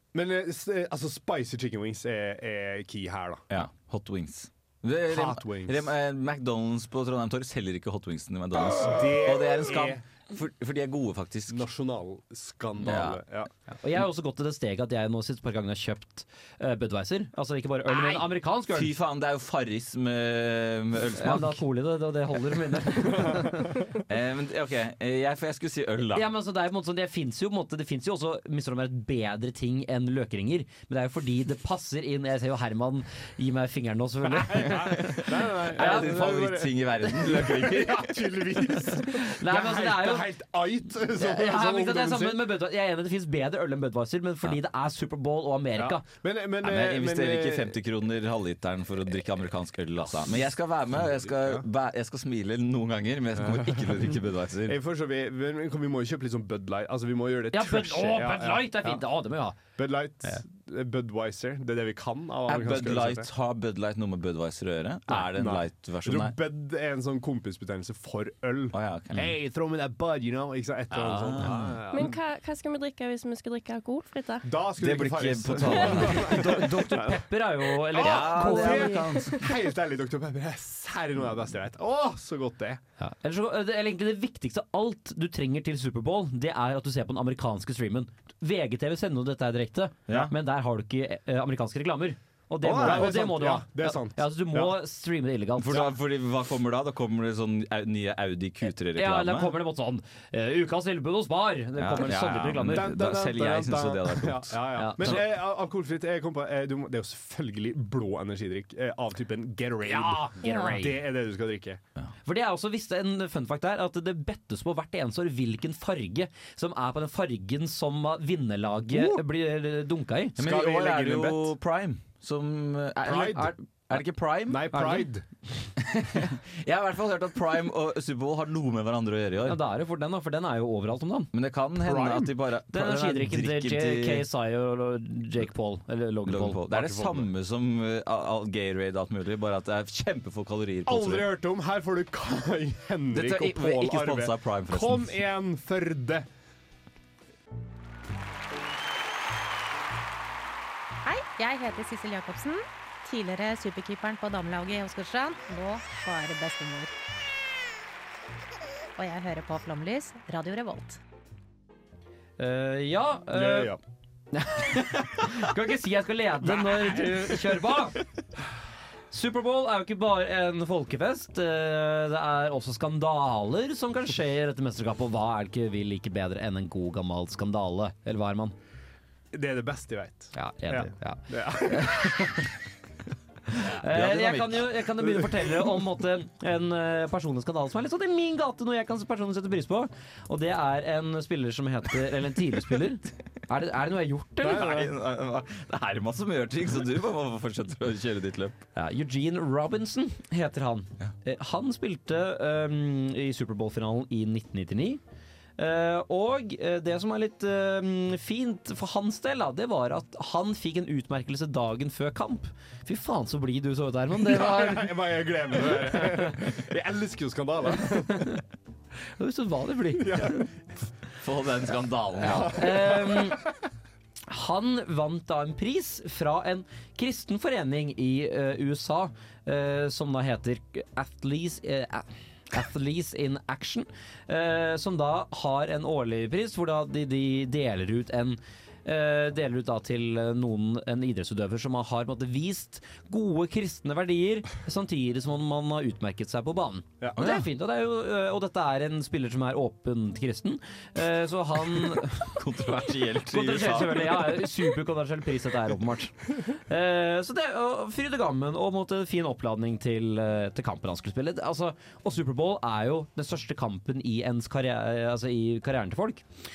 Men eh, s- eh, altså, spicy chicken wings er, er key her, da. Ja, hot wings. Det- Rem- Hot wings. Rem- eh, McDonald's på Trondheim Torg selger ikke hot wingsen til McDonald's. Ah, Det og det er en skam, er- for, for de er gode, faktisk. Nasjonalskandale. Ja. Og jeg har også gått til det steget at jeg nå siste par gangene har kjøpt eh, Budweiser. Altså ikke bare øl, men amerikansk øl. Fy faen, det er jo Farris med, med Ja, men det ølsmak. er cool i det, det, det holder å minne. Eh, men ok, eh, jeg, for jeg skulle si øl, da. Ja, men altså, det er på en måte sånn, det finnes jo, på en måte, det finnes jo også misforstå meg rett, bedre ting enn løkringer, men det er jo fordi det passer inn Jeg ser jo Herman gi meg fingeren nå, selvfølgelig. er det din favoritting i verden? Løkringer? Ja, tydeligvis! Nei, men altså, det er jo det er helt ait, som, ja, som men ikke sant, det er ungdommen sammen sier. med Budweiser. Jeg er enig i at det finnes bedre øl enn Budweiser, men fordi det er Superbowl og Amerika. Ja. Men, men, Nei, men jeg eh, investerer men, eh, ikke 50 kroner halvliteren for å drikke amerikansk øl, altså. Men jeg skal være med, og jeg skal, væ- jeg skal smile noen ganger, men jeg kommer ikke til å drikke Budwiser. Jeg forstår, vi, men vi må jo kjøpe litt sånn Bud Light. Altså, vi må gjøre det Ja, Bud, trashy. å, Ja, Bud ja. Light er fint! Å, det må vi ha. Bud Light, eh, Budweiser. Det er det vi kan av Er amerikansk Bud øl, Light, sant? har Bud Light noe med Budwiser å gjøre? Er det en Nei. Jeg light-versjon? tror Nei. Bud er en sånn kompisbetegnelse for øl. Å ja, ok. Hey, throw me that bud, you know. Ikke sant? Et eller annet sånt. Ja, ja, Men hva, hva skal vi drikke hvis vi skal drikke alkoholfritt? da? ja. Da skulle Det vi blir ikke ikke Farris. på tale. Dr. Pepper er jo Eller Ja, det er Cola. amerikansk. Helt ærlig, Dr. Pepper. Det er særlig noe av det beste jeg vet. Å, så godt det er. Ja. Eller, så, eller egentlig det viktigste av alt du trenger til Superbowl, det er at du ser på den amerikanske streamen. VGTV sender jo dette her direkte, Ja. men der har du ikke eh, amerikanske reklamer. Og det, Å, må, nei, det er og det sant. må du ha. Ja, det er sant. Ja, så du må streame det illegalt. For da, fordi, hva kommer da? Da kommer det sånn au- nye Audi ja, Q3-reklame? da kommer det bare sånn eh, 'Ukas tilbud hos Spar'. Det Ja, kommer ja, sånne ja, men reklamer. den- Da- selv jeg synes jo det hadde vært Ja, godt. ja, ja. Ja. Men eh, al- alkoholfritt eh, kom på, eh, du må, Det er jo selvfølgelig blå energidrikk eh, av typen Gatorade. Ja, Gatorade. Det er det du skal drikke. Mm. For det er også visst en fun fact der at det bettes på hvert eneste år hvilken farge som er på den fargen som vinnerlaget Oh! blir dunka i. Ja, men Skal vi i år legge er det inn en jo bet? Prime som eh, er, Pride? Er, er det ikke Prime? Nei, Er det ikke? pride. Jeg har i hvert fall hørt at Prime og Superbowl har noe med hverandre å gjøre i Ja, år. da er det for den, da, for den er jo overalt om dagen. Men det kan hende Prime? at de bare Det er Prime energidrikken til drikken J.K. Sayo og Jake Paul. Eller Logan, Logan Paul. Paul. Det er det Martin Paul. samme som uh, all- gay raid og alt mulig, bare at det er kjempefolk kalorier. på Aldri hørt om! Her får du Kai Henrik Dette er og ikke- Pål ikke Arve. sponset av Prime, forresten. Kom igjen, Førde! Hei, jeg heter Sissel Jacobsen. Tidligere superkeeperen på damelaget i Åsgårdstrand. Nå bare bestemor. Og jeg hører på Flomlys, Radio Revolt. Eh, ja, eh, Ja, ja. Kan ikke si jeg skal lede når du kjører på! Superbowl er jo ikke bare en folkefest. eh, Det er også skandaler som kan skje i dette mesterskapet. Og hva er det ikke vi liker bedre enn en god, gammel skandale? Eller hva, Herman? Det er det beste jeg vet. Ja, enig. Ja. Ja. Eh, dynamikk. jeg, kan jo, jeg kan jo begynne å fortelle om måtte, en eh, personlig skandale som er litt sånn i min gate, noe jeg kan personlig sette pris på. Og det er en spiller som heter Eller en tidligere spiller. Er det, er det noe jeg har gjort, eller? Nei, nei, nei, det er masse som gjør ting, så du bare må fortsette å kjøre ditt løp. Ja, Eugene Robinson heter han. Eh, Han spilte ehm, i Superbowl-finalen i 1999. Eh, og eh, det som er litt ehm, fint for hans del, da, det var at han fikk en utmerkelse dagen før kamp. Fy faen, så blid du så ut, Herman. Det var Jeg bare gleder meg til det. her. Jeg elsker jo skandaler. Så var det blid. Få den skandalen. Ja. Ehm, han vant da en pris fra en kristen forening i eh, USA eh, som da heter Athletes, eh, A- Athletes in Action. eh, som da har en årlig pris hvor da de, de deler ut en eh, deler ut da til eh, noen, en idrettsutøver som har på en måte, vist gode kristne verdier, samtidig som man har utmerket seg på banen. Ja. Og det er fint, og, det er jo, eh, og dette er en spiller som er åpent kristen, eh, så han Kontroversielt i Kontroversiell, USA. selvfølgelig. Ja, superkontroversiell pris dette er, åpenbart. Eh, så det og Fryd og gammen og på en måte, fin oppladning til, eh, til kampen han skulle spille. Det- Altså, og Superbowl er jo den største kampen i, ens karriere, altså, i karrieren til folk.